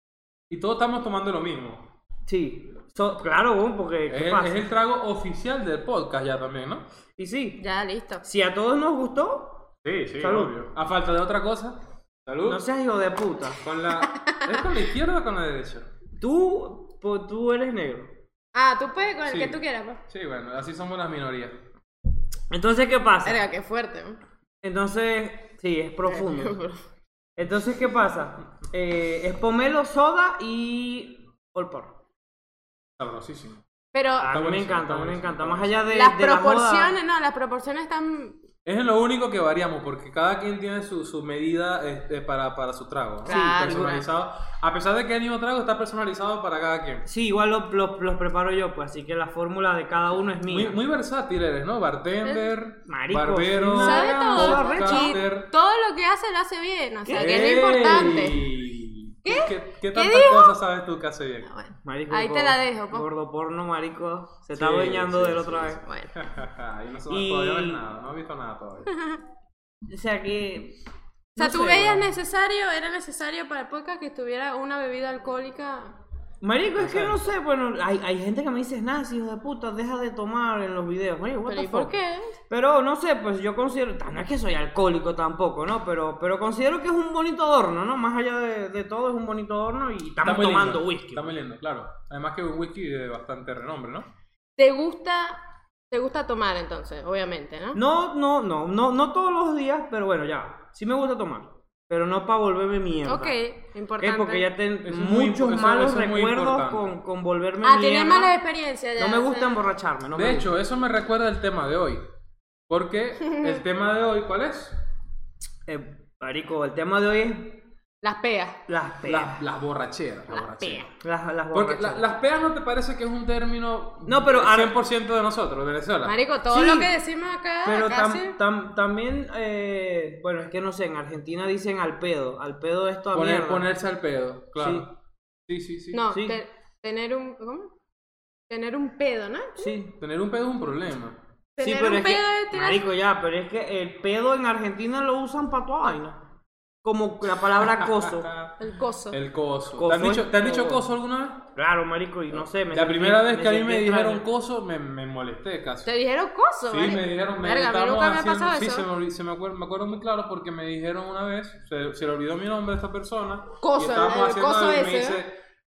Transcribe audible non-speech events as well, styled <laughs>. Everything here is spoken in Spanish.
Y todos estamos tomando lo mismo. Sí, so- claro, weón, porque Es ¿qué el, pasa? es el trago oficial del podcast ya también, ¿no? Y sí, Ya, listo. si a todos nos gustó, Sí, sí, Salud. A falta de otra cosa. Salud. no seas hijo de puta. Con la... ¿Es con la izquierda o con la derecha? pues, Tú, po- tú eres negro. Ah, tú puedes con el Sí. que tú quieras, pues. Sí, bueno, así somos las minorías. Entonces, ¿qué pasa? Verga, qué <laughs> fuerte. ¿no? Entonces, sí, es profundo. Entonces, ¿qué pasa? Eh, es pomelo, soda y olpor. Sabrosísimo. Pero A Está mí me buenísimo, encanta, a está mí me buenísimo, encanta. está Más allá Ah, de las de la joda- proporciones, no, las proporciones están. Es lo único que variamos, porque cada quien tiene su, su medida este, para, para su trago. ¿no? Claro. personalizado. A pesar de que el mismo trago está personalizado para cada quien. Sí, igual lo- lo- los preparo yo, pues, así que la fórmula de cada uno es mía. Muy, muy versátil eres, ¿no? Bartender, Marico, barbero, sí, Sabe Ah, todo. joda, podcaster. Y todo lo que hace lo hace bien. O sea, que es lo ¡Ey! importante. ¿Qué? ¿Qué, tantas dijo? cosas sabes tú que hace <laughs> bien? Ah, Bueno, Marico, Ahí te gor- la dejo, pues. po. Gordo porno, marico. Se está Sí, adueñando sí, del sí, otra sí. vez. bueno. y no Y- todavía ves nada, no has visto nada todavía. O sea que. O sea, no tú sé, veías weón. necesario, era necesario para el podcast que estuviera una bebida alcohólica. Marico, es que no sé, bueno, hay, hay gente que me dice, nazi, hijo de puta, deja de tomar en los videos. Marico, what Pero the ¿y por fuck?" qué? Pero no sé, pues yo considero, no es que soy alcohólico tampoco, ¿no? Pero, pero considero que es un bonito adorno, ¿no? Más allá de, de todo, es un bonito adorno y estamos muy lindo, tomando whisky. pues. Está muy lindo, claro. Además que es un whisky de bastante renombre, ¿no? ¿Te gusta, te gusta tomar entonces, obviamente, ¿no? No, no, no, no, no todos los días, pero bueno, ya. Sí me gusta tomar, pero no para volverme mierda. ok, Ok, importante. Eh, Porque ya tengo es muy muchos impo- eso- malos eso es muy recuerdos importante. con, con volverme Ah, mierda. tenía malas experiencias. ya, No me o sea. gusta emborracharme, no me de hecho, eso me recuerda al tema de hoy. <laughs> Porque el tema de hoy, ¿cuál es? gusta. Eh, marico, el tema de hoy es Las peas. las Las, peas. las borracheras. Las Las borracheras. peas. Las, las, Porque la- borracheras. las peas no te parece que es un término No, pero ahora- 100% de nosotros, de Venezuela. Marico, todo Sí, lo que decimos Ah, acá, Pero tam- casi. tam- también, eh, bueno, es que no sé, en Argentina dicen al pedo. Al pedo es toda Poner, mierda. ponerse al pedo, claro. Sí, sí, sí. Ah, No, sí. te- tener un. ¿Cómo? Tener un pedo, ¿no? Sí. Tener un pedo es un problema. Sí, Mm, Tener pero un es pedo de que, tirar- marico, ya, pero es que el pedo en Argentina lo usan para toda vaina. Como la palabra <laughs> coso. El coso. El coso. Coso ¿Te han es dicho, te han dicho todo. coso alguna vez? Claro, marico, y no sé. me La sentí- primera vez que a mí sentí me dijeron extraño. coso, me, me molesté casi. Te dijeron coso, Sí, marico. me dijeron, me Verga, a mí estábamos nunca me ha haciendo- pasado Sí, eso. se me, olvi- se me acuer- me acuerdo muy claro porque me dijeron una vez, se, se le olvidó mi nombre a esta persona. Coso, y estábamos el- el haciendo coso algo y ese, ¿eh? me dice,